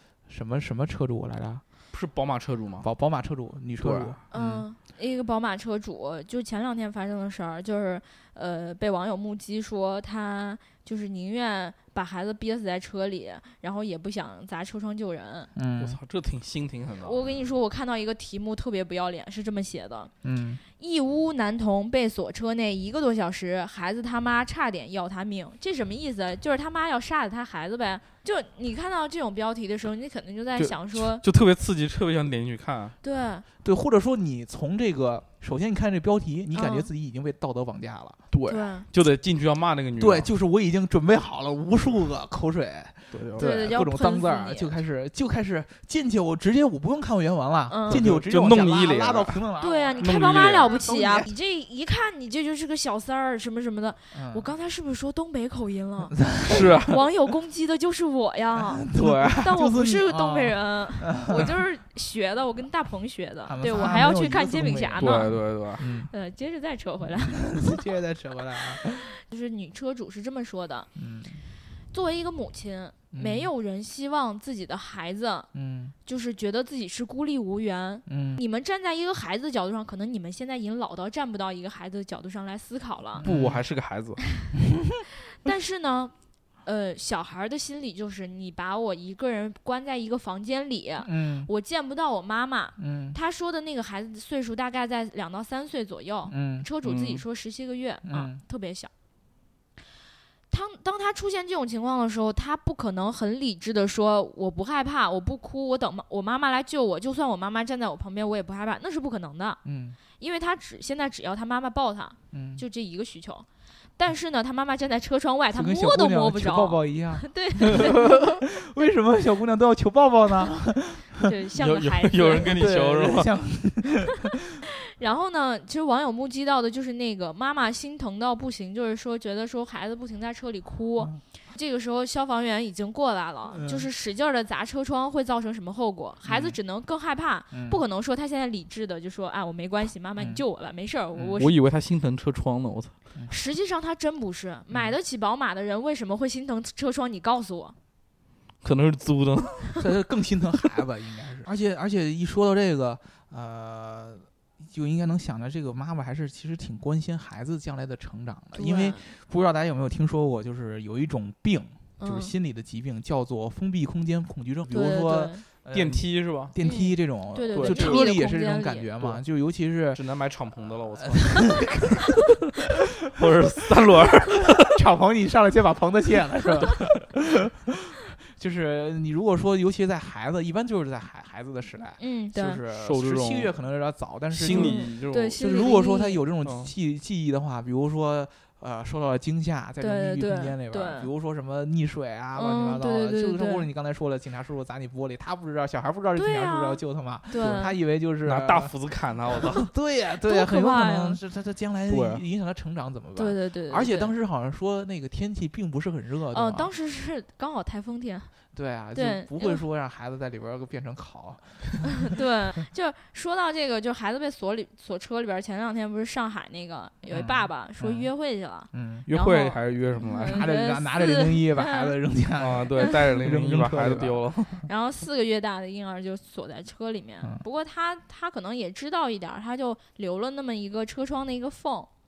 什么什么车主来着，不是宝马车主吗？宝宝马车主，女车对主，嗯，嗯，一个宝马车主，就前两天发生的事儿，就是呃，被网友目击说他就是宁愿把孩子憋死在车里，然后也不想砸车窗救人。我嗯操，这挺心挺狠的。我跟你说，我看到一个题目特别不要脸，是这么写的：嗯，义乌男童被锁车内一个多小时，孩子他妈差点要他命，这什么意思？啊就是他妈要杀了他孩子呗。就你看到这种标题的时候，你肯定就 在就想说，就特别刺激，特别想点进去看。对，对，或者说你从这个，首先你看这标题，你感觉嗯自己已经被道德绑架了，对啊对，就得进去要骂那个女的。对，就是我已经准备好了无数个口水，对对要各种喷脏字死儿你就开始就开始进去，我直接我不用看原文了，嗯进去我就直接就往下弄拉你一脸拉到了评论栏。对呀、啊你弄开一宝马脸了不起呀、东你这一看，你这就是个小三儿什么什么的。嗯我刚才是不是说东北口音 了？是 啊，网友攻击的就是我呀，对，但我就是不你是啊东北人， 我就是学的，我跟大鹏学的俺。们对仨我没还要有一去个看是煎东饼北侠对呢。对对，嗯，呃，接着再扯回来， 接着再扯过来啊，就是女车主是这么说的：嗯，作为一个母亲，没嗯，有人希望自己的孩子嗯就是觉得自己是孤立无援。嗯，你们站在一个孩子的角度上，可能你们现在已经老到站不到一个孩子的角度上来思考了。嗯不，我还是个孩子，但是呢，呃，小孩儿的心理就是你把我一个人关在一个房间里，嗯我见不到我妈妈。嗯他说的那个孩子的岁数大概在两到三岁左右，嗯车主自己嗯说十七个月、啊嗯，特别小。当当他出现这种情况的时候，他不可能很理智的说我不害怕，我不哭，我等妈我妈妈来救我，就算我妈妈站在我旁边，我也不害怕，那是不可能的，嗯因为他只现在只要他妈妈抱他，嗯，就这一个需求。但是呢，他妈妈站在车窗外，他就跟小摸都姑娘摸不着。求抱抱一样。 对 为什么小姑娘都要求抱抱呢？对，像个孩子。跟对 像然后呢，其实网友目击到的就是那个妈妈心疼到不行，就是说觉得说孩子不停在车里哭，嗯这个时候消防员已经过来了，嗯就是使劲的砸车窗会造成什么后果？孩子嗯只能更害怕，不可能说他现在理智的就说啊我没关系，妈妈你嗯救我吧，没事儿，嗯我我我以为他心疼车窗呢，我操，实际上他真不是嗯买得起宝马的人为什么会心疼车窗？你告诉我，可能是租的，这更心疼孩子，应该是。而且而且一说到这个，呃，就应该能想到这个妈妈还是其实挺关心孩子将来的成长啊的，因为不知道大家有没有听说过，就是有一种病，就是嗯心理的疾病，叫做封闭空间恐惧症，比对如对说对呃电梯是吧？电梯这种，嗯对对对就这个车密里的也是空这种间感里觉嘛，就尤其是只能买敞篷的了，我操，或者是三轮儿， 敞篷，你上来先把棚子卸了是吧？ 就是你如果说，尤其是在孩子，一般就是在孩孩子的时代，嗯，对就，是受这十种七个月可能有点早，但是心就理这对种就心是理如的果阴说他影有这种嗯记记忆的话，比如说呃受到了惊吓，在这种对密闭对空间里边对儿，比如说什么溺水啊，乱七嗯八糟对的，对对就是对或者你刚才说了，警察叔叔砸你玻璃，他不知道，小孩不知道是对警察叔叔啊要救他嘛，对，他以为就是啊拿大斧子砍他，我操，哦对呀对呀，多可很有可怕呀能是他他将来对啊影响他成长怎么对办？对对，而且当时，时好像说那个天气并不是很热，对嗯、吗当时是刚好台风天，对啊，就对不因会为说让孩子在里边儿变成烤， 对，就说到这个，就孩子被锁里锁车里边儿，前两天不是上海那个有一嗯爸爸说嗯约会去了， 嗯，约然会后还是约什么来着？拿着觉得拿拿着四零零一 把孩子扔家里，啊，对，带着零零一嗯扔把车孩里子吧丢了，然后四个月大的婴儿就锁在车里面嗯。不过他他可能也知道一点儿，他就留了那么一个车窗的一个缝。